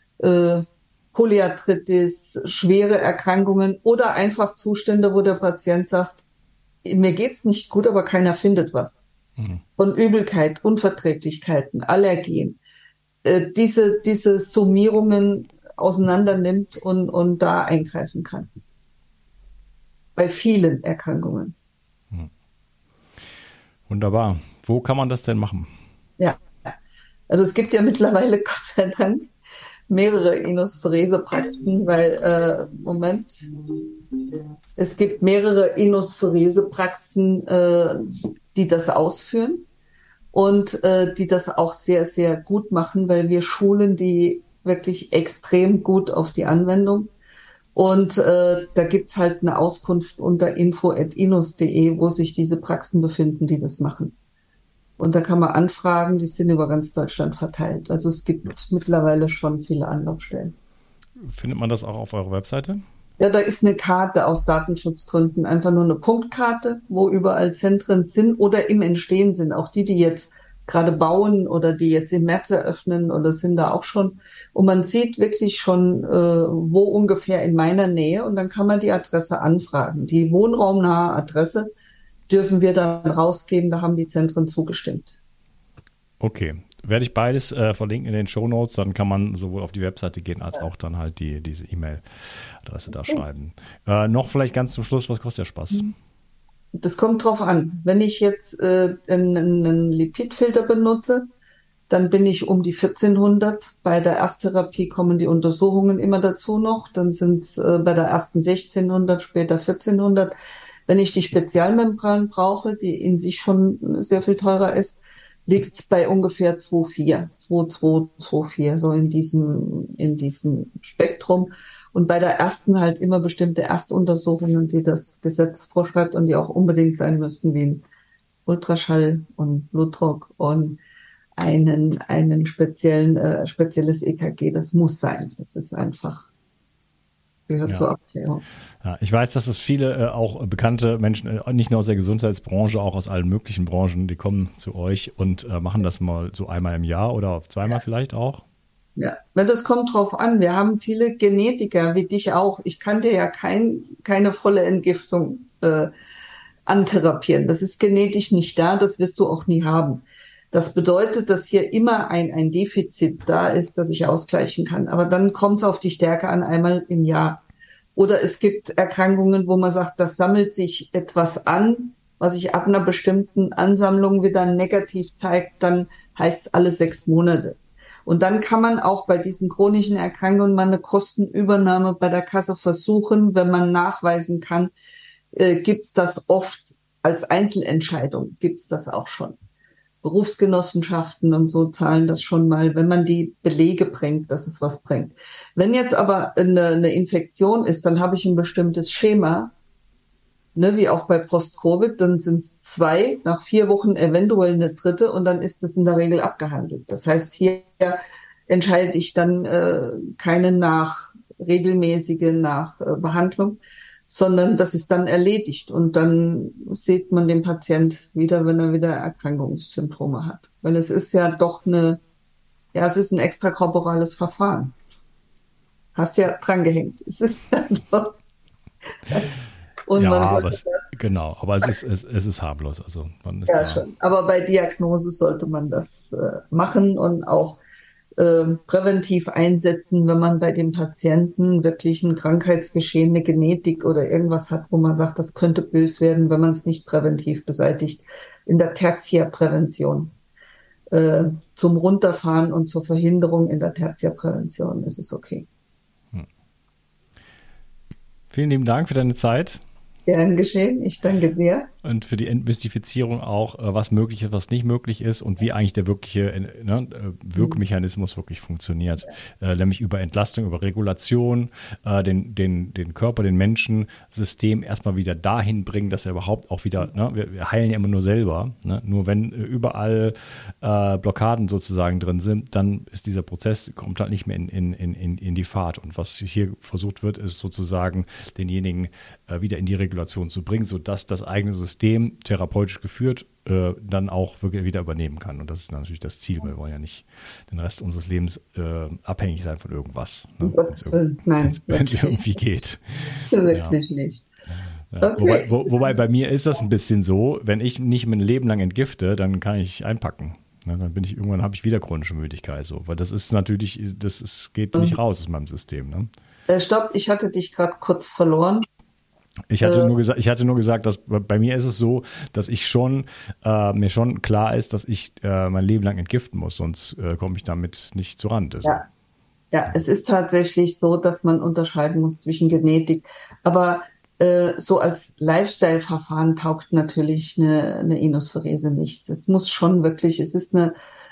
äh, Polyarthritis, schwere Erkrankungen oder einfach Zustände, wo der Patient sagt, mir geht's nicht gut, aber keiner findet was. Mhm. Von Übelkeit, Unverträglichkeiten, Allergien. Äh, diese, diese Summierungen auseinander nimmt und, und da eingreifen kann. Bei vielen Erkrankungen. Hm. Wunderbar. Wo kann man das denn machen? Ja, also es gibt ja mittlerweile Gott sei Dank mehrere Inospherese-Praxen, weil, äh, Moment, es gibt mehrere Inospherese-Praxen, äh, die das ausführen und äh, die das auch sehr, sehr gut machen, weil wir schulen die wirklich extrem gut auf die Anwendung. Und äh, da gibt's halt eine Auskunft unter info.inus.de, wo sich diese Praxen befinden, die das machen. Und da kann man anfragen, die sind über ganz Deutschland verteilt. Also es gibt mittlerweile schon viele Anlaufstellen. Findet man das auch auf eurer Webseite? Ja, da ist eine Karte aus Datenschutzgründen, einfach nur eine Punktkarte, wo überall Zentren sind oder im Entstehen sind. Auch die, die jetzt gerade bauen oder die jetzt im März eröffnen oder sind da auch schon. Und man sieht wirklich schon, äh, wo ungefähr in meiner Nähe und dann kann man die Adresse anfragen. Die wohnraumnahe Adresse dürfen wir dann rausgeben, da haben die Zentren zugestimmt. Okay, werde ich beides äh, verlinken in den Show Notes, dann kann man sowohl auf die Webseite gehen als auch dann halt die, diese E-Mail-Adresse da schreiben. Äh, noch vielleicht ganz zum Schluss, was kostet der Spaß? Das kommt drauf an. Wenn ich jetzt äh, einen, einen Lipidfilter benutze, dann bin ich um die 1400. Bei der Ersttherapie kommen die Untersuchungen immer dazu noch. Dann sind es äh, bei der ersten 1600, später 1400. Wenn ich die Spezialmembran brauche, die in sich schon sehr viel teurer ist, liegt es bei ungefähr 2,4, 2,2, 2,4, so in diesem, in diesem Spektrum. Und bei der ersten halt immer bestimmte Erstuntersuchungen, die das Gesetz vorschreibt und die auch unbedingt sein müssen, wie ein Ultraschall und Blutdruck und einen, einen speziellen, äh, spezielles EKG. Das muss sein. Das ist einfach gehört Ja. zur Abklärung. Ja, ich weiß, dass es viele äh, auch bekannte Menschen, äh, nicht nur aus der Gesundheitsbranche, auch aus allen möglichen Branchen, die kommen zu euch und äh, machen das mal so einmal im Jahr oder zweimal vielleicht auch. Ja, weil das kommt drauf an. Wir haben viele Genetiker, wie dich auch. Ich kann dir ja kein, keine volle Entgiftung äh, antherapieren. Das ist genetisch nicht da, das wirst du auch nie haben. Das bedeutet, dass hier immer ein, ein Defizit da ist, das ich ausgleichen kann. Aber dann kommt es auf die Stärke an, einmal im Jahr. Oder es gibt Erkrankungen, wo man sagt, das sammelt sich etwas an, was sich ab einer bestimmten Ansammlung wieder negativ zeigt, dann heißt es alle sechs Monate. Und dann kann man auch bei diesen chronischen Erkrankungen mal eine Kostenübernahme bei der Kasse versuchen, wenn man nachweisen kann, äh, gibt's das oft als Einzelentscheidung, gibt's das auch schon. Berufsgenossenschaften und so zahlen das schon mal, wenn man die Belege bringt, dass es was bringt. Wenn jetzt aber eine, eine Infektion ist, dann habe ich ein bestimmtes Schema, ne, wie auch bei Post-Covid, dann sind es zwei, nach vier Wochen eventuell eine dritte und dann ist es in der Regel abgehandelt. Das heißt, hier entscheide ich dann äh, keine nach regelmäßige nach äh, sondern das ist dann erledigt und dann sieht man den Patient wieder, wenn er wieder Erkrankungssymptome hat. Weil es ist ja doch eine, ja, es ist ein extrakorporales Verfahren. Hast ja drangehängt. Es ist ja doch. Und ja, man aber es, genau, aber es ist, es, es ist harmlos. Also man ist Ja, da. schon. Aber bei Diagnose sollte man das äh, machen und auch ähm, präventiv einsetzen, wenn man bei dem Patienten wirklich ein Krankheitsgeschehen, eine Genetik oder irgendwas hat, wo man sagt, das könnte bös werden, wenn man es nicht präventiv beseitigt. In der Tertiärprävention. Äh, zum Runterfahren und zur Verhinderung in der Tertiärprävention ist es okay. Vielen lieben Dank für deine Zeit Gern geschehen. Ich danke dir. Und für die Entmystifizierung auch, äh, was möglich ist, was nicht möglich ist und wie eigentlich der wirkliche äh, ne, äh, Wirkmechanismus wirklich funktioniert. Nämlich über Entlastung, über Regulation, den, den, den Körper, den Menschen, System erstmal wieder dahin bringen, dass er überhaupt auch wieder, ne, wir, wir heilen ja immer nur selber. Ne? Nur wenn überall äh, Blockaden sozusagen drin sind, dann ist dieser Prozess, kommt halt nicht mehr in, in, in, in in die Fahrt. Und was hier versucht wird, ist sozusagen denjenigen äh, wieder in die Regulation zu bringen, sodass das eigene System therapeutisch geführt äh, dann auch wirklich wieder übernehmen kann. Und das ist natürlich das Ziel. Wir wollen ja nicht den Rest unseres Lebens äh, abhängig sein von irgendwas. Ne? Wenn es irgendwie geht. Wirklich nicht. Ja. Okay. Wobei, wo, wobei bei mir ist das ein bisschen so, wenn ich nicht mein Leben lang entgifte, dann kann ich einpacken. Ne, dann bin ich irgendwann habe ich wieder chronische Müdigkeit, so, weil das ist natürlich, das ist, geht Mhm. nicht raus aus meinem System. Ne? Äh, stopp, ich hatte dich gerade kurz verloren. Ich hatte Äh. nur gesagt, ich hatte nur gesagt, dass bei mir ist es so, dass ich schon äh, mir schon klar ist, dass ich äh, mein Leben lang entgiften muss, sonst äh, komme ich damit nicht zu Rande. So. Ja. Ja, es ist tatsächlich so, dass man unterscheiden muss zwischen Genetik. Aber äh, so als Lifestyle-Verfahren taugt natürlich eine, eine Inuspherese nichts. Es muss schon wirklich, es ist eine,